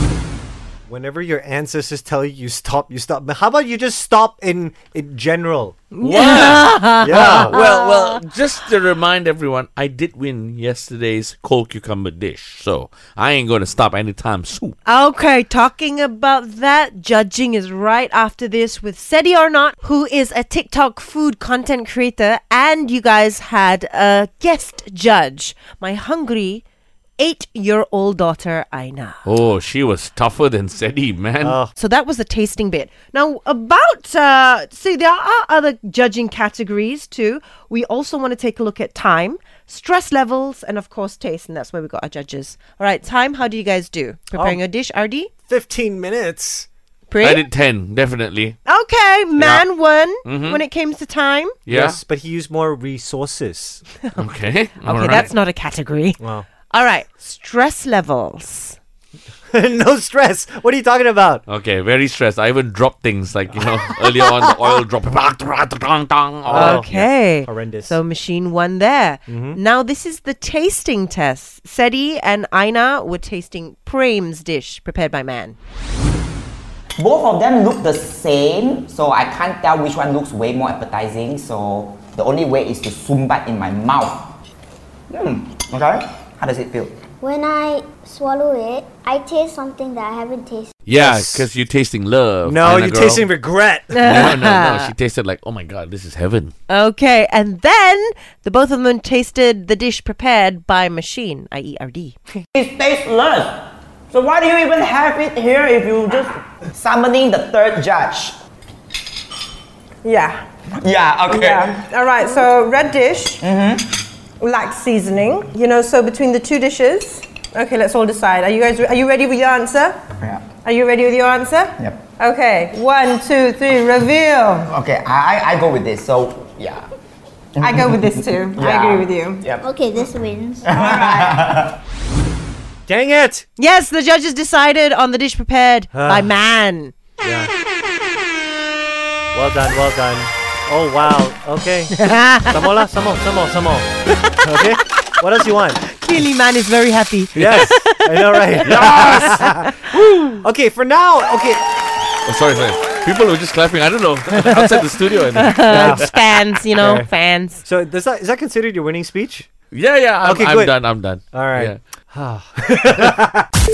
Whenever your ancestors tell you you stop, you stop. But how about you just stop in in general? Yeah. Ah, Well, well, just to remind everyone, I did win yesterday's cold cucumber dish, so I ain't gonna stop anytime soon. Okay, talking about that, judging is right after this with Sedi or not, who is a TikTok food content creator, and you guys had a guest judge, my hungry eight-year-old daughter Aina. Oh, she was tougher than Sedi, man. So that was the tasting bit. Now, about, uh, see, there are other judging categories too. We also want to take a look at time, stress levels, and of course, taste. And that's where we got our judges. All right, time, how do you guys do? Preparing your dish, RD? 15 minutes. Pray? I did ten, definitely. Okay, man won when it came to time. Yeah. Yes, but he used more resources. Okay. Okay, Okay, that's not a category. All right, stress levels. no stress. What are you talking about? Okay, very stressed. I even dropped things like you know earlier on the oil drop. All Okay. Horrendous. So machine one there. Now this is the tasting test. Seti and Aina were tasting Prem's dish prepared by man. Both of them look the same, so I can't tell which one looks way more appetizing. So the only way is to sumbat in my mouth. Hmm. Okay. How does it feel? When I swallow it, I taste something that I haven't tasted. Yeah, Yes. because you're tasting love. No, Anna you're girl. tasting regret. No, no, no. She tasted like, oh my god, this is heaven. Okay, and then the both of them tasted the dish prepared by machine, i.e., RD. It tastes less. So why do you even have it here if you just summoning the third judge? Yeah. Yeah, okay. Yeah. All right. So red dish. Lacks seasoning. You know. So between the two dishes. Okay. Let's all decide. Are you guys? Are you ready with your answer? Yeah. Are you ready with your answer? Yep. Okay. One, two, three. Reveal. Okay, I I- I go with this. So yeah. I go with this too. I agree with you. Okay, this wins. Dang it! Yes, the judges decided on the dish prepared by man. Well done, well done. Oh wow. Okay. some more, lah, some more, some more, some more. Okay. What else you want? Clearly, man is very happy. Yes. I know, right? Yes. Woo. Okay. For now. Okay. Oh, sorry, sorry. People were just clapping. I don't know. Outside the studio. And, It's fans, you know, Okay. fans. So does that is that considered your winning speech? yeah, yeah. I'm, Okay, I'm good. done. I'm done. All right. Yeah. I-